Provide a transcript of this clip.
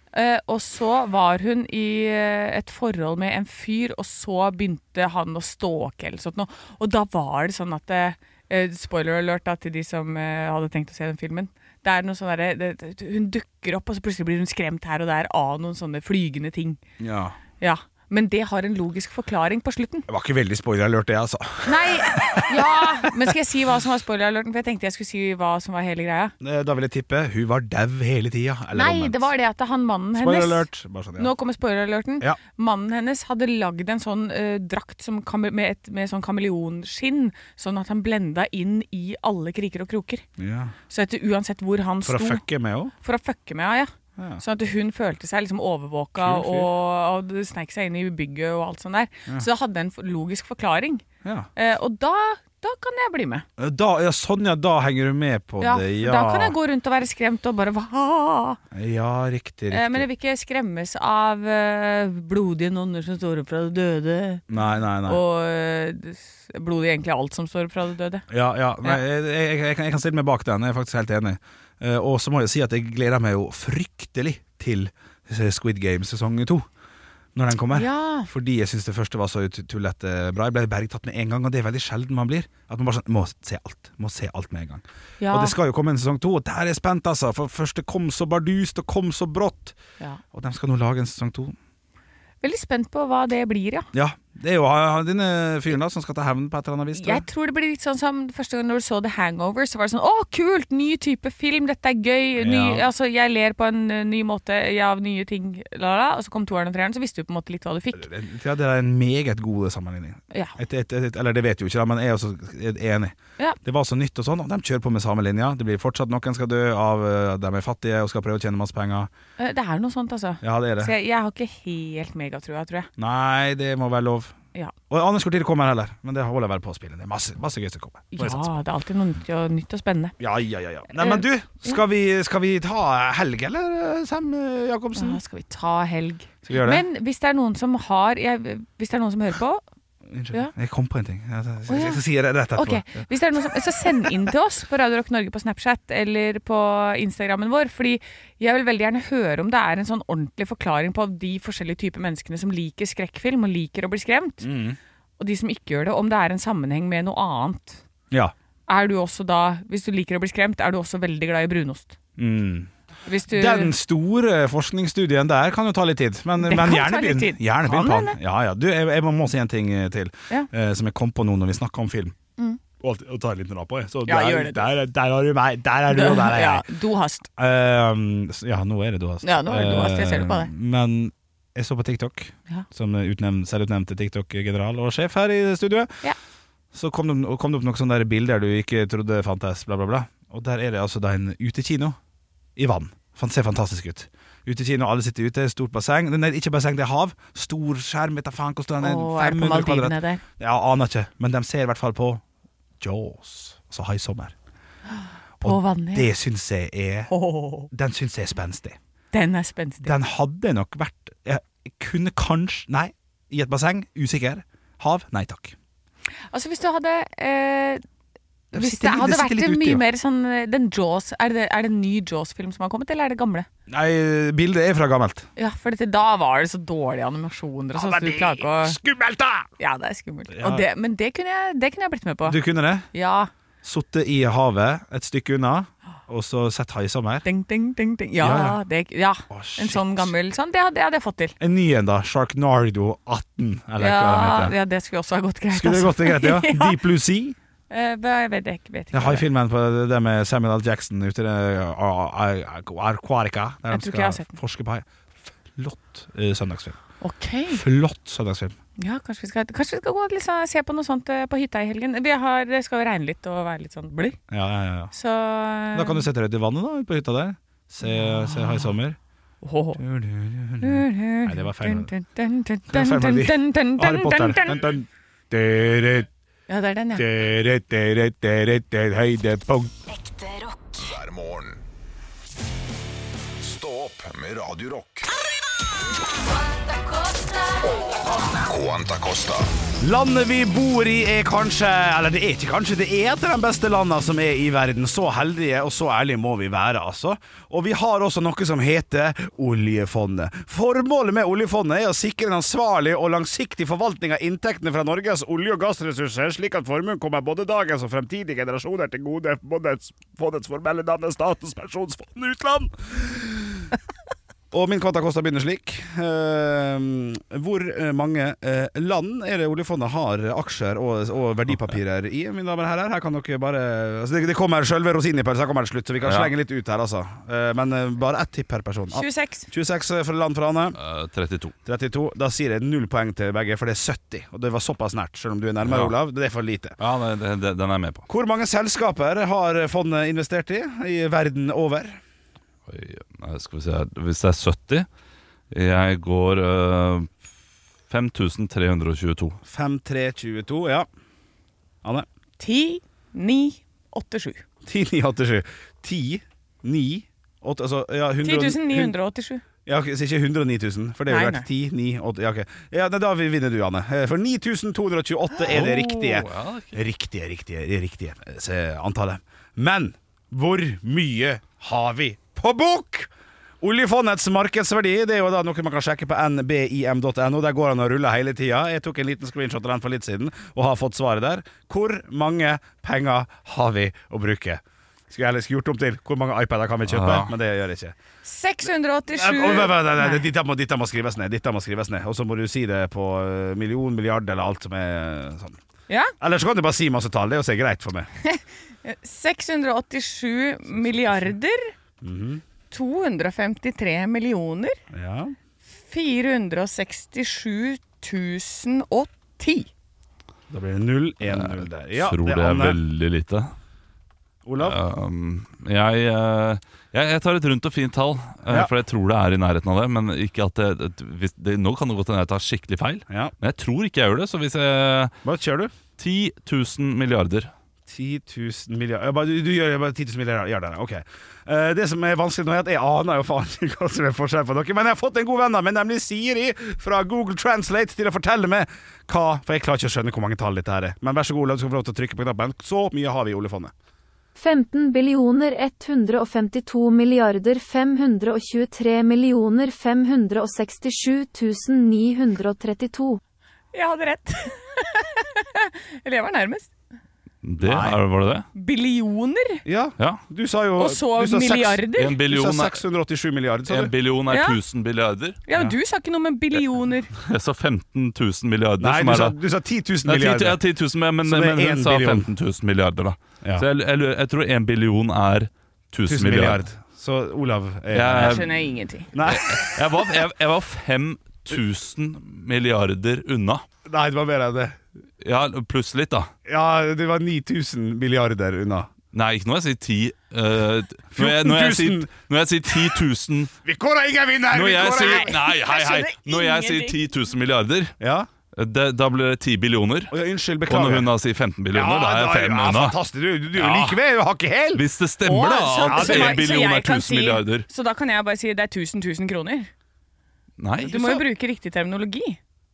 Eh, og så var hun i eh, et forhold med en fyr, og så begynte han å stalke eller sånt noe. Og da var det sånn at eh, eh, Spoiler alert da, til de som eh, hadde tenkt å se den filmen. Det er noe sånn derre- det, det, Hun dukker opp, og så plutselig blir hun skremt her og der av noen sånne flygende ting. Ja. Ja. Men det har en logisk forklaring på slutten. Det var ikke veldig spoiler-alert, det, altså. Nei! Ja! Men skal jeg si hva som var spoiler-alerten? For jeg tenkte jeg skulle si hva som var hele greia. Eh, Da vil jeg tippe hun var dau hele tida. eller Nei, omvendt. det var det at han mannen hennes Spoiler-alert. Bare sånn, ja. Nå kommer spoiler-alerten. Ja. Mannen hennes hadde lagd en sånn eh, drakt som kame- med, et, med sånn kameleonskinn, sånn at han blenda inn i alle kriker og kroker. Ja. Så at uansett hvor han For å sto fucke med henne? For å fucke med henne, ja. Ja. Sånn at hun følte seg liksom overvåka Kul fyr. og, og sneik seg inn i bygget og alt sånt der. Så det hadde en f- logisk forklaring. Ja. Eh, og da, da kan jeg bli med. Da, ja, sånn, ja. Da henger du med på Ja, det, for ja. Da kan jeg gå rundt og være skremt og bare hva? Ja, riktig, riktig. Eh, men jeg vil ikke skremmes av eh, blodige nonner som står opp fra det døde. Nei, nei, nei. Og eh, s- blodig egentlig alt som står opp fra det døde. Ja, ja. Nei, jeg, jeg, jeg, kan- jeg kan stille meg bak den. Jeg er faktisk helt enig. Eh, og så må jeg si at jeg gleder meg jo fryktelig til eh, Squid Game sesong to. Når den kommer. Ja. Fordi jeg syns det første var så ut- tullete bra. Jeg ble bergtatt med en gang, og det er veldig sjelden man blir. At man bare sånn, må se alt. Må se alt med en gang. Ja. Og det skal jo komme en sesong to, og der er jeg spent, altså. For første kom så bardust, og kom så brått. ja. Og de skal nå lage en sesong to. Veldig spent på hva det blir, ja. Ja, det er jo han- han- denne fyren da som skal ta hevn på et eller annet vis. tror Jeg tror det blir litt sånn som første gang når du så The Hangover, så var det sånn Å, kult! Ny type film! Dette er gøy! Ny, Ja. Altså, jeg ler på en eh, ny måte ja, av nye ting, la, la. Og så kom toeren og treeren, så visste du på en måte litt hva du fikk. jeg. Ja, det er en meget god sammenligning. Ja. Et, et, et, et, eller det vet jeg jo ikke, da, men jeg er også enig. Ja. Det var så nytt og sånn, og de kjører på med samme linja. Det blir fortsatt noen skal dø av eh, de er fattige og skal prøve å tjene masse penger. Eh, Det er noe sånt, altså. Ja, det er Så det. jeg, jeg har ikke helt megatrua, tror jeg. Nei, det må være lov. Ja. Og Anders når det kommer heller, men det holder jeg vel på å spille. Det er masse, masse gøy som kommer. Må Ja, Eh, jeg satse på. det er alltid noe nytt og, nytt og spennende. Ja, ja, ja, ja. Nei, men du, skal vi, skal vi ta helg, eller, Sam eh, Jacobsen? Da skal vi ta helg. Skal vi gjøre det? Men hvis det er noen som har jeg, Hvis det er noen som hører på, Unnskyld, Ja. jeg kom på en ting. Jeg, jeg, jeg, Å, jeg, ja. skal si det rett etterpå. Ok, hvis det er noen som Så send inn til oss på Radio Rock Norge på Snapchat eller på Instagrammen vår. Fordi jeg vil veldig gjerne høre om det er en sånn ordentlig forklaring på de forskjellige typer menneskene som liker skrekkfilm og liker å bli skremt, Mm. og de som ikke gjør det, om det er en sammenheng med noe annet. Ja. Er du også da, hvis du liker å bli skremt, er du også veldig glad i brunost? Mm. Hvis du Den store forskningsstudien der kan jo ta litt tid, men, men kan gjerne ta litt begynn. tid. Gjerne begynn på Kan den. Ja, ja. Du, jeg, jeg må si en ting eh, til, Ja. Mm. eh, som jeg kom på nå når vi snakka om film. Og, alt- og ta en liten rap på, jeg. Så Ja, der, gjør det, du. der, der har du meg, der er du, og der er Ja, jeg. dohast. Ehm, så- ja, nå er det duhast. Ja, nå er det duhast. Jeg ser det på deg. Ehm, Men jeg så på TikTok, Ja. som utnevnt, selvutnevnte TikTok-general og sjef her i studioet. Ja. Så kom det, kom det opp noen sånne der bilder du ikke trodde fantes, bla, bla, bla. Og der er det altså da en utekino i vann. Fan, ser fantastisk ut. Utekino, alle sitter ute, stort basseng. Nei, ikke basseng, det er hav. Stor skjerm, vet da faen hvordan den er. Og er det på 500 kvadrat. Maldivene der? Ja, aner ikke. Men de ser i hvert fall på Jaws, altså High Summer. På Og vannet? Det syns jeg er Åh, Den syns jeg er spenstig. den er spenstig. Den hadde nok vært Jeg kunne kanskje Nei, i et basseng, usikker. Hav, nei takk. Altså hvis du hadde eh, Det Hvis sitter det litt- hadde det vært sitter litt en ute, mye ja. mer sånn eh, den Jaws, er, det, er det en ny Jaws-film som har kommet, eller er det gamle? Nei, bildet er fra gammelt. Ja, for dette, da var det så dårlige animasjoner og sånn, så du klarer ikke å skummelt, da! Ja, det er skummelt. Ja. Og det, men det kunne, jeg, det kunne jeg blitt med på. Du kunne det. Ja. Sittet i havet et stykke unna, og så sett hai sammen her. Ding, ding, ding, ding. Ja, Ja, ja. Det, ja. Å, en shit. sånn gammel sånn. Det, hadde- det hadde jeg fått til. En ny en, da. Sharknardo 18, eller hva den Ja, heter. ja, det skulle også ha gått greit. Skulle det altså. gått greit, ja? Deep Blue Sea. Eh, hva- jeg vet ikke. Vet ikke Jeg har hva det er. filmen på det- det med Samuel L. Jackson ute i det Ar- Ar- Ar- Arquarica. Der Jeg de tror ikke jeg har skal sett den. forske på hai. Flott eh, søndagsfilm. Ok. Flott søndagsfilm. Ja, kanskje vi skal, kanskje vi skal gå og liksom, se på noe sånt eh, på hytta i helgen. Vi har, det skal jo regne litt og være litt sånn blid. Ja, ja, ja. Så Da kan du sette deg ut i vannet da, ute på hytta der. Se, se High Summer. Åh. Nei, det var feil. var feil melodi. Harry Harry Potter. Dun, dun. Dere, Ja, det er den, ja. dere, dere, dere, dere, Høydepunkt. Ekte rock. hver morgen. Stå opp med Radio Rock. Quanta Costa. Landet vi bor i er kanskje Eller det er ikke kanskje, det er et av de beste landene som er i verden. Så heldige og så ærlige må vi være, altså. Og vi har også noe som heter oljefondet. Formålet med oljefondet er å sikre en ansvarlig og langsiktig forvaltning av inntektene fra Norges olje- og gassressurser, slik at formuen kommer både dagens og fremtidige generasjoner til gode. Fondets, fondets formelle navn er Statens pensjonsfond utland. Og min kvanta kosta begynner slik. Ehm, hvor eh, mange eh, land er det oljefondet har aksjer og, og verdipapirer i? Mine damer og herrer, her kan dere bare altså det, det kommer sjølve rosinipølsa kommer til slutt, så vi kan Ja. slenge litt ut her, altså. Eh, men eh, bare ett tipp per person. Ah, 26. 26 for land fra Anne. Eh, 32. 32. Da sier jeg null poeng til begge, for det er 70. Og det var såpass nært, selv om du er nærmere, Ja. Olav. Det er for lite. Ja, det, det, det, den er jeg med på. Hvor mange selskaper har fondet investert i i verden over? Oi, nei, skal vi se her. Hvis det er 70 Jeg går eh, 5322. 5322, ja. Anne? 10, 9, 8, 7. 10987. 10, 9, 8 altså, ja, 100, 10 987. Ja, ok, så ikke 109 000, for det Nei, ville nei. vært 10, 9, 8 Ja, ok. ja nei, da vinner du, Anne. Eh, For 9228 er det riktige. Å, ja, ok. Riktige, riktige, riktige eh, se, antallet. Men hvor mye har vi på bok? Oljefondets markedsverdi Det er jo da noe man kan sjekke på nbim.no. Der går han og ruller hele tida. Jeg tok en liten screenshot av den for litt siden og har fått svaret der. Hvor mange penger har vi å bruke? Skulle jeg ellers gjort om til hvor mange iPader kan vi kjøpe, Ja. men det gjør jeg ikke. 687. Nei, oi, Nei, nei, nei, Nei. Dette må, dette må skrives ned. Dette må skrives ned Og så må du si det på eh, million, milliard eller alt som er eh, sånn. Ja. Eller så kan du bare si masse tall. Det er jo så greit for meg. 687 milliarder. Mhm. 253 millioner. Ja. 467 010. Da blir det 0-1-0 der. Ja, Tror det er, Anne. veldig lite. Olav? Um, jeg, eh, jeg, jeg tar et rundt og fint tall, eh, Ja. for jeg tror det er i nærheten av det. Men ikke at det, at hvis det, nå kan det godt hende jeg tar skikkelig feil. Ja. Men jeg tror ikke jeg gjør det. Så hvis jeg Hva kjører du? 10 000 milliarder. 10 000 milliarder ja, bare- Du, du gjør bare 10 000 milliarder, ok. Eh, det som er vanskelig nå, er at jeg aner jo faen ikke hva som er forskjellen på dere. Men jeg har fått en god venn av meg, nemlig Siri fra Google Translate, til å fortelle meg hva For jeg klarer ikke å skjønne hvor mange tall dette her er. Men vær så god, Olav, du skal få lov til å trykke på knappen. Så mye har vi i oljefondet. 15 billioner 152 milliarder 523 millioner 567 932. Jeg hadde rett. Eller jeg var nærmest. Det, Nei. er, var det det? Billioner, Ja, Ja. du sa jo og så du sa seks- milliarder. En Du sa billion er, 687 milliarder, sa en du? billion er Ja. 1000 milliarder. Ja, men du sa ikke noe om en billioner. Jeg sa 15 000 milliarder. Nei, som du er sa, da- du sa 10 000 Nei, 10, ja, milliarder. 10 000, men, men, Så det er men hun en sa billion. 15 000 milliarder, da. Ja. Så jeg, jeg, lurer- jeg tror 1 billion er 1000 1000 milliard. milliarder. Så Olav er Jeg, Jeg skjønner ingenting. Nei, jeg, var, jeg, jeg var 5000 milliarder unna. nei, det var mer enn det. Ja, pluss litt, da. Ja, det var 9000 milliarder unna. Nei, ikke når jeg sier 10 eh, når, jeg, når, jeg 14 000. sier, når jeg sier 10 000 Vi kårer ingen vinner! Når vi jeg kårer sier ingen- Nei, hei, hei. Jeg skjønner Når jeg sier 10 000 milliarder, Ja, det, da blir det 10 billioner. og ja, unnskyld, Og når beklager. hun da sier 15 billioner, da er da- jeg 5 unna. fantastisk. Du, du, du Ja. liker meg, du har ikke hel! Hvis det stemmer, Å, så- så da, at jeg- 1 så billion jeg er kan 1000 si- milliarder Så da kan jeg bare si det er 1000 000 kroner. Nei, Du må jo bruke riktig terminologi.